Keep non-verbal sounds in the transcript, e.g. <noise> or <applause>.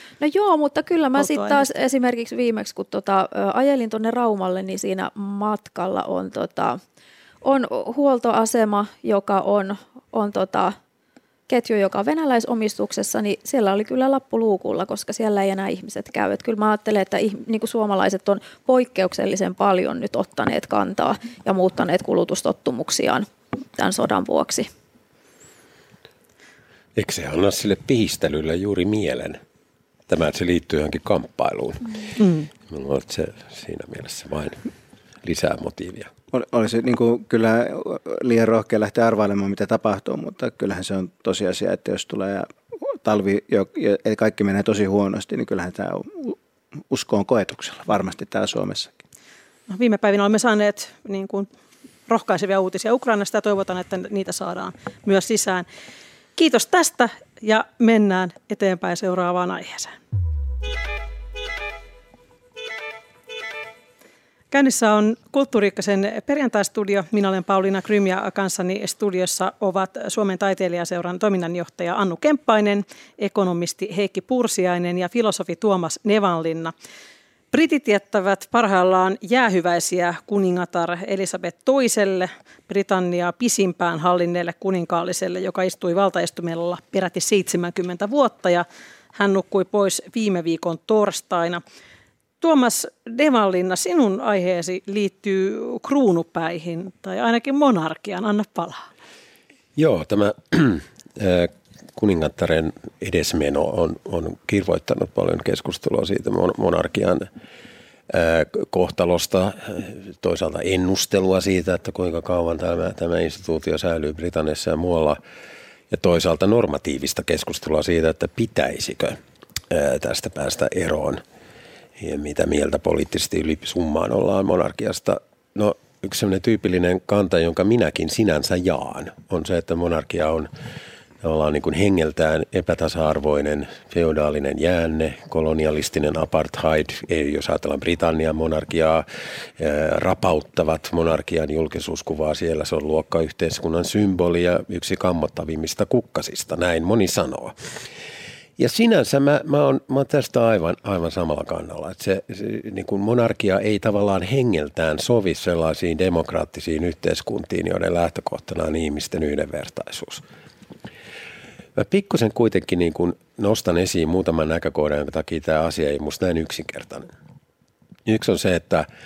No joo, mutta kyllä mä sitten taas esimerkiksi viimeksi, kun tota, ajelin tuonne Raumalle, niin siinä matkalla on tota, on huoltoasema, joka on, on tota, ketju, joka on venäläisomistuksessa, niin siellä oli kyllä lappu luukulla, koska siellä ei enää ihmiset käy. Et kyllä mä ajattelen, että niin kuin suomalaiset on poikkeuksellisen paljon nyt ottaneet kantaa ja muuttaneet kulutustottumuksiaan tämän sodan vuoksi. Eikö se anna sille pihistelylle juuri mielen? Tämä, että se liittyy johonkin kamppailuun. Mm. Minulla on se siinä mielessä vain lisää motiivia. Olisi niin kuin, kyllä liian rohkea lähteä arvailemaan, mitä tapahtuu, mutta kyllähän se on tosiasia, että jos tulee talvi, ja kaikki menee tosi huonosti, niin kyllähän tämä usko on koetuksella varmasti täällä Suomessakin. No, viime päivinä olemme saaneet niin kuin, rohkaisevia uutisia Ukrainasta ja toivotan, että niitä saadaan myös sisään. Kiitos tästä ja mennään eteenpäin seuraavaan aiheeseen. Käynnissä on Kulttuuriikkasen perjantaistudio. Minä olen Pauliina Krym ja kanssani studiossa ovat Suomen taiteilijaseuran toiminnanjohtaja Annu Kemppainen, ekonomisti Heikki Pursiainen ja filosofi Tuomas Nevanlinna. Britit jättävät parhaillaan jäähyväisiä kuningatar Elisabeth toiselle, Britanniaa pisimpään hallinneelle kuninkaalliselle, joka istui valtaistumella peräti 70 vuotta ja hän nukkui pois viime viikon torstaina. Tuomas Devallinna, sinun aiheesi liittyy kruunupäihin tai ainakin monarkiaan. Anna palaa. Joo, tämä <clears throat> kuningattaren edesmeno on, on kirvoittanut paljon keskustelua siitä monarkian kohtalosta, toisaalta ennustelua siitä, että kuinka kauan tämä, tämä instituutio säilyy Britanniassa ja muualla, ja toisaalta normatiivista keskustelua siitä, että pitäisikö tästä päästä eroon – ja mitä mieltä poliittisesti yli summaan ollaan monarkiasta. No yksi sellainen tyypillinen kanta, jonka minäkin sinänsä jaan, on se, että monarkia on ollaan niin kuin hengeltään epätasa-arvoinen, feodaalinen jäänne, kolonialistinen apartheid, ei, jos ajatellaan Britannian monarkiaa, rapauttavat monarkian julkisuuskuvaa siellä, se on luokkayhteiskunnan symboli ja yksi kammottavimmista kukkasista, näin moni sanoo. Ja sinänsä mä, mä, oon, mä tästä aivan, aivan samalla kannalla, että se, se niin kuin monarkia ei tavallaan hengeltään sovi sellaisiin demokraattisiin yhteiskuntiin, joiden lähtökohtana on ihmisten yhdenvertaisuus. Mä pikkusen kuitenkin niin kuin nostan esiin muutaman näkökohdan, jonka takia tämä asia ei musta näin yksinkertainen. Yksi on se, että